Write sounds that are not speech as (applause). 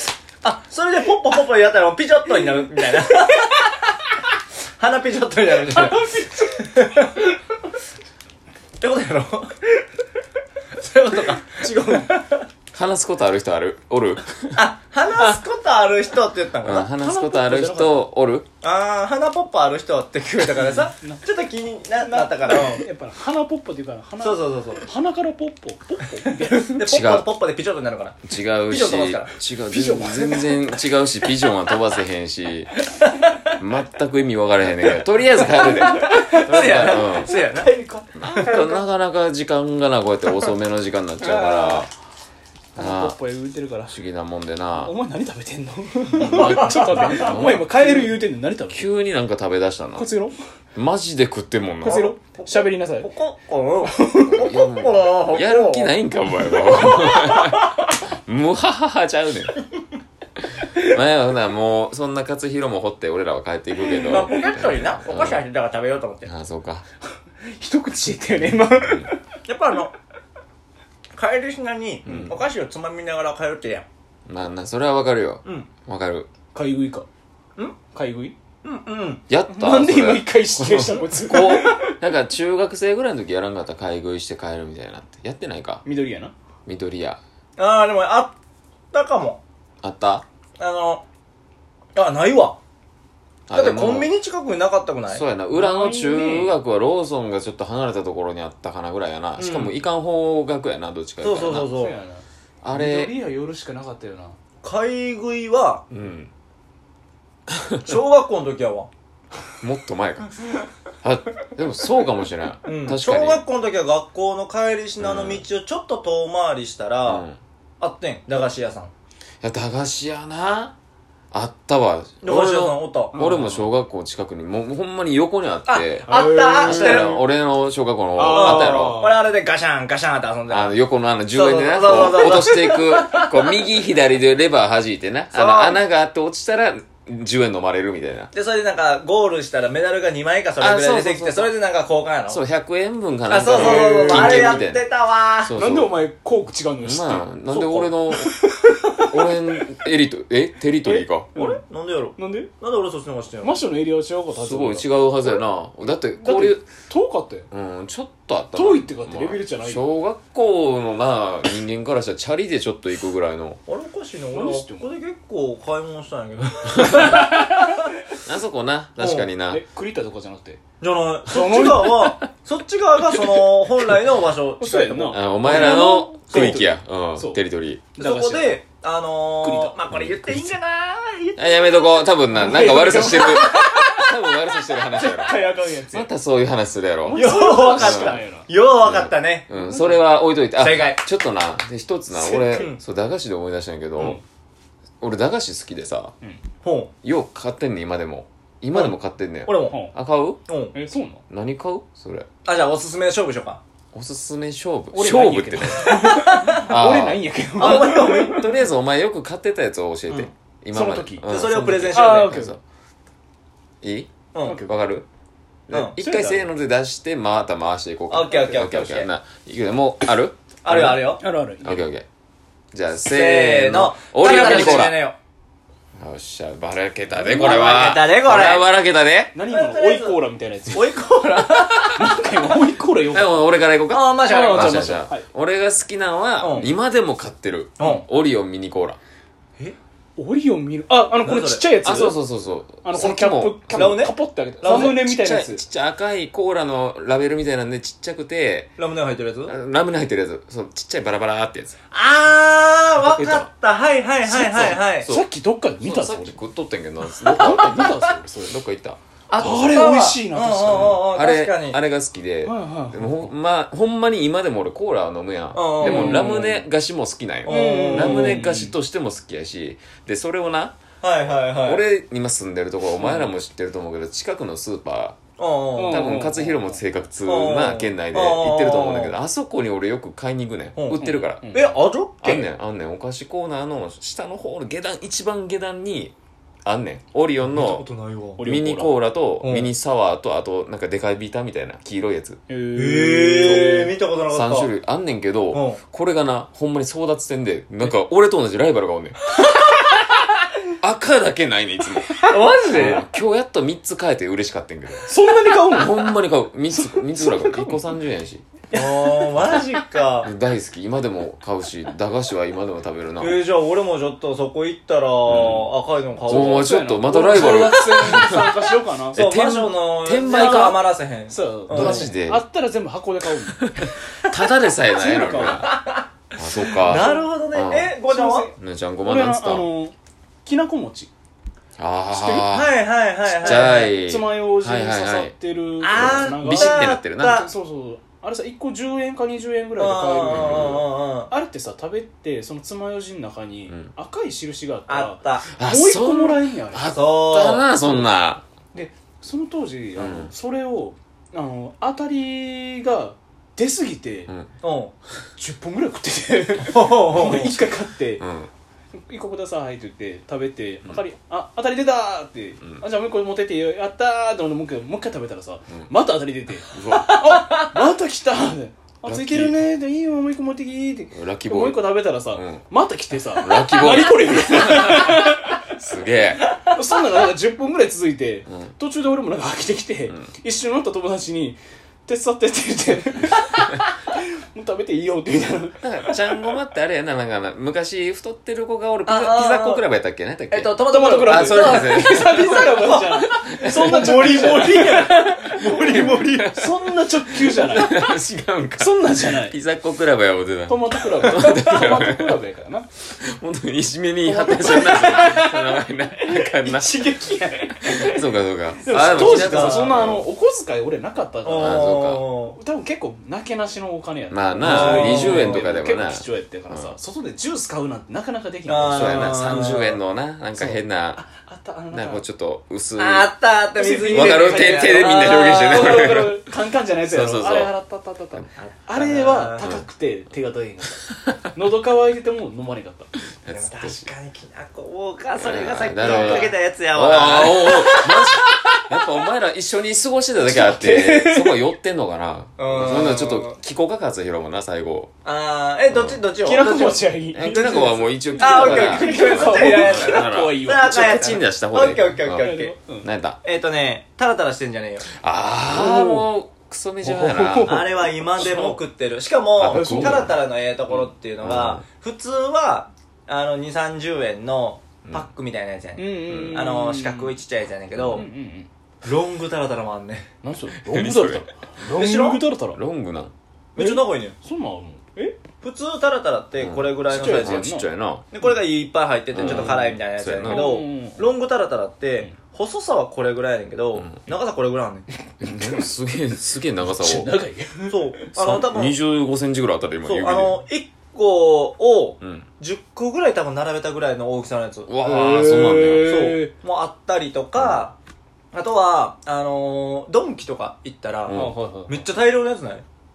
あそれでポッポポッポやったらピチョットになるみたいな鼻ピチョットになるみたいなってことやろそういうことか (laughs) 違う話すことある人あるおる、あ話すことある人って言ったのうかん、な話すことある人おるああ鼻ポッポある人って聞こえたから (laughs) さなちょっと気にななったからやっぱ花ポッポっていうから花そうそうそうそう鼻からポッポポッポみたいなでポッポとポッポでピチョットになるから違うピしジョン飛ばすから違うピジョン全然違うしピジョンは飛ばせへんし全く意味分からへんねんけどとりあえず帰るそでうやうんなそう (laughs) やな帰るかなんかなかなか時間がなこうやって遅めの時間になっちゃうから花ポッあポや言うてるから不思議なもんでなお前何食べてんのちょっと待ってお前今帰る言うてんのに何食べてんの急になんか食べ出したなこつよろマジで食ってんもんなこつよろ喋りなさいポコッコンポコッコンやる気ないいんかお前はムハハハちゃうねんまあほなもうそんな勝弘も掘って俺らは帰っていくけまあどポケットになお菓子入ってたから食べようと思ってああそうか一口言ったよね今やっぱあの帰りしなにお菓子をつまみながら帰るってやんまあなそれはわかるようんわかる買い食いか買い食いうんうんやったなんで今それ一回指定したのこいつこうなんか中学生ぐらいの時やらんかったら買い食いして帰るみたいなってやってないか緑やな緑屋ああでもあったかもあったあのあないわあだってでもコンビニ近くになかったくないそうやな裏の中学はローソンがちょっと離れたところにあったかなぐらいやな、んしかもいかん方角やなどっちかやそっうたらそうなそうそうやなあ緑れや夜しかなかったよな買い食いはうん小学校の時やわもっと前かあでもそうかもしれうん、ん確かに小学校の時は学校の帰りしなの道をちょっと遠回りしたら、うんいあってん駄菓子屋さんや駄菓子屋なあったわ駄菓子屋さんのおった俺も小学校近くにもうほんまに横にああってあったあそっしたたよら俺の小学校のあーあったやろ俺あれでガシャンガシャンって遊んでたあの、横のあの、10円でね、こそうそうそうう、落としていく、こう、右、左でレバー弾いてね、あそうの、穴があって落ちたら、10円飲まれるみたいな。で、それでなんか、ゴールしたらメダルが2枚かそれぐらい出てきて、そあそうそうそうそうれでなんか交換やろそう、100円分かなあ、んかそうのそうそうそう。あれやっ金券みたいてたわー。そうそうなんでお前コーク違うのに知ってるまあ、なんで俺の、俺ん、エリト、 (laughs) えテリトリーか。あれなんでやろなんでなんで俺そっちの方が知ってんマのッシュのエリアは違うかったすごい違ううはずやな。だって、交流、遠かったようん、ちょっとあったな遠いってかってレベルじゃないよ小学校のな、人間からしたら、チャリでちょっと行くぐらいの。あれおかしいな。俺何は知ってこんのこで結構買い物したんやけど。あそこな、確かにな。え栗田とかじゃなくてじゃない。そっち側は、そっち側が (laughs) その、本来の場所、近いとこ。そうやんなあお前らの区域や。、そううんテリトリー。でそこで、あ栗の田ー、まあこれ言っていいんかな言っあやめとこう。多分な、なんか悪さして (laughs) る。多分悪さしてる話やろ。買いあかんやつまたそういう話するやろて。ようわかっ知らんよなた。ようわかったね。うん、それは置いといて。あ、正解ちょっとな、で一つな、う俺、んそう、駄菓子で思い出したんやけど、ん俺駄菓子好きでさ、ほう。よう買ってんねん、今でも。今でも買ってんねん。俺うも。んあ、買ううん。えそうなの何買うそれ。あ、じゃあおすすめの勝負しようか。おすすめ勝負。俺勝負って (laughs) ね。あー俺ないんやけどあ、お前お前。とりあえずお前よく買ってたやつを教えうて。ん今まで。その時うんでそれをプレゼンしそよあーのオッうケー時ね。そういいうん。オッケーわかるでうん一回せーので出してまた回していこうかオッケーオッケーオッケーオッケーオッケーな行くよもうあるあるよあるよ。あるあるオッケーオッケーじゃあせせーーのの。オリオンペリコーラよラ。っしゃばらけたでこれはばらけたでこれはばらけたで何今の追いコーラみたいなやつおいコーラなんか今追いコーラよはい俺から行こうかあーマジあーママジジママジジはい俺が好きなのはうん今でも買ってるうんオリオンミニコーラオリオン見るああのこのちっちゃいやつあそううそうそうそうあのこのキャップキャラムッネプカポってあげたララムムネネみみたたいいななややつつちっちゃい赤いコーラのラベルみたいなんでちっちゃくてラムネ入ってるやつあラムネ入ってるやつそうちっちゃいバラバラーってやつあー、わかった。はいはいはいはいはい。そうさっきどっかで見たそぞうさっき俺食っとったんやけどなどっかで見た (laughs) ぞ俺それどっか行ったあれ美味しいなうんうん確うんうんあれ確かに。あれが好きで、はいはいでもほんまあ、ほんまに今でも俺コーラは飲むやん。でうんもラムネ菓子も好きなんうんよ。うんラムネ菓子としても好きやし、で、それをな、はいはいはい。、俺今住んでるところ、お前らも知ってると思うけど、近くのスーパうんん多分勝弘も性格通な県内で行ってると思うんだけどあそこに俺よく買いに行くねんうん売ってるからうんえ、あるっあけんねんあんねんお菓子コーナーの下の方の下段一番下段にあんねんオリオン見たのことないわ。オミニコーラとうんミニサワーとあとなんかデカビタみたいな黄色いやつえええー、見たことなかった。 3種類あんねんけど、うんこれがなほんまに争奪戦でなんか俺と同じライバルがおんねん赤だけないねんいつもマジうんで今日やっと3つ買えて嬉しかったんけどそんなに買うのほんまに買う3つ3つぐらい買う1個30円やしあー、マジか。で大好き今でも買うし駄菓子は今でも食べるなえー、じゃあ俺もちょっとそこ行ったら、赤いの買おおう前ちょっとまたライバル争奪戦に参加しようかなそう、え転魔女の転売か余らせへん。そううんマジであったら全部箱で買うもんただでさえないの全に部買うあそうなかるほどねうん。え、ごちゃんはねちゃんごま俺なんはつっあたのきなこ餅あはいはいはいはい。あちっちゃいつまようじに刺さってるあなんー、かビシッてなってるなあったそうそうあれさ1個10円か20円ぐらいで買えるんやけどああれってさ食べてそのつまようじの中にうん赤い印があったあっら、た。あもう一そ個んもらえんやんあれあそうったなそんなでその当時あの、うんそれをあの当たりが出すぎて、うんうん。 10本ぐらい食って (laughs) てお1回買ってうん「1個ください」って言って食べて「んあかりあ当たり出た!」って、んあ「じゃあもう一個持ってってよやった!」って思ってもう一回もう一回食べたらさ、んまた当たり出 (laughs) てう「わまた来た!」って「あラッつキーいてるね」でいいよもう一個持ってき」ってラッキーもボうー一個イ食べたらさ、うんまた来てさラッキーボーイ何これ!」みたいなすげえそんなのなんか10分ぐらい続いて、うん途中で俺もなんか飽きてきて、うん一緒に乗った友達に「手伝って」って言 (laughs) って「もう食べていいよ」って言いながらなんかちゃんごまってあれやななんかな昔太ってる子がおるピあザああピザっ子クラブやったっけ何やったっけえっと、トマトマトトククララあブそれですね久々やばいじゃんそんなモリモリやモリモリそんな直球じゃない違うんかそんなんじゃないピザっ子クラブや思ってたトマトクラブトマトクラブやからな本当にいじめに発展しちゃったんですよ名前なあかんな刺激やねそうかそうかでもあ当時日向ささそんなあのお小遣い俺なかったからあそそ多分結構なけなしのお金やったまあなあ20円とかでもな結構貴重やったからさ、うん外でジュース買うなんてなかなかできあなーいそうやなあー30円のななんか変なあったあのなんかこうちょっと薄いあったあった、水着わかる手手でみんな表現してわねかるわかるカンカンじゃないやつやろそうそうそうあれ洗ったあったあったあったあれは高くて手が出へんかった喉乾いてても飲まれんかったやつって確かにきなこかそれがさっきなるほどかけたやつやおーわおーおーマジやっぱお前ら一緒に過ごしてただけ (laughs) あってそこは寄ってんのかなうんそんなちょっと気候が勝弘もな最後あーえどっちどっちをきなこどっち餅をはいいえきなこはもう一応聞いたあーかオッケーオらッケーオッケーそういやいやいきなこはいいそれわは一応口に出した方でオッケーオッケーオッケーうんオッケうん何やったえっとねタラタラしてんじゃねえよああもうクソメジャーやなあれは今でも食ってるしかもあそうタラタラのええところっていうのが普通はあの2 3 0円のパックみたいなやつやうねんんうんあの四角いちっちゃいやつやねんけうんうどんうんロングタラタラもあんねん何それロングだったロングだったらロングなんめっちゃ長いねんそんなんあるのえ普通タラタラってこれぐらいのサイズやうねあんちっちゃいなでこれがいっぱい入っててうんちょっと辛いみたいなやつやねんけど、そうやなロングタラタラって細さはこれぐらいやねんけど、ん長さこれぐらいあんねうんすげえ、すげえ長さを。長いんそうあの多分25センチぐらい当たる今、そう指であの1個をうん。 10個ぐらい多分並べたぐらいの大きさのやつ、うわーそうなんだよ。へそうもうあったりとか、あとはあのードンキとか行ったら、うーんあはいはいめっちゃ大量のやつない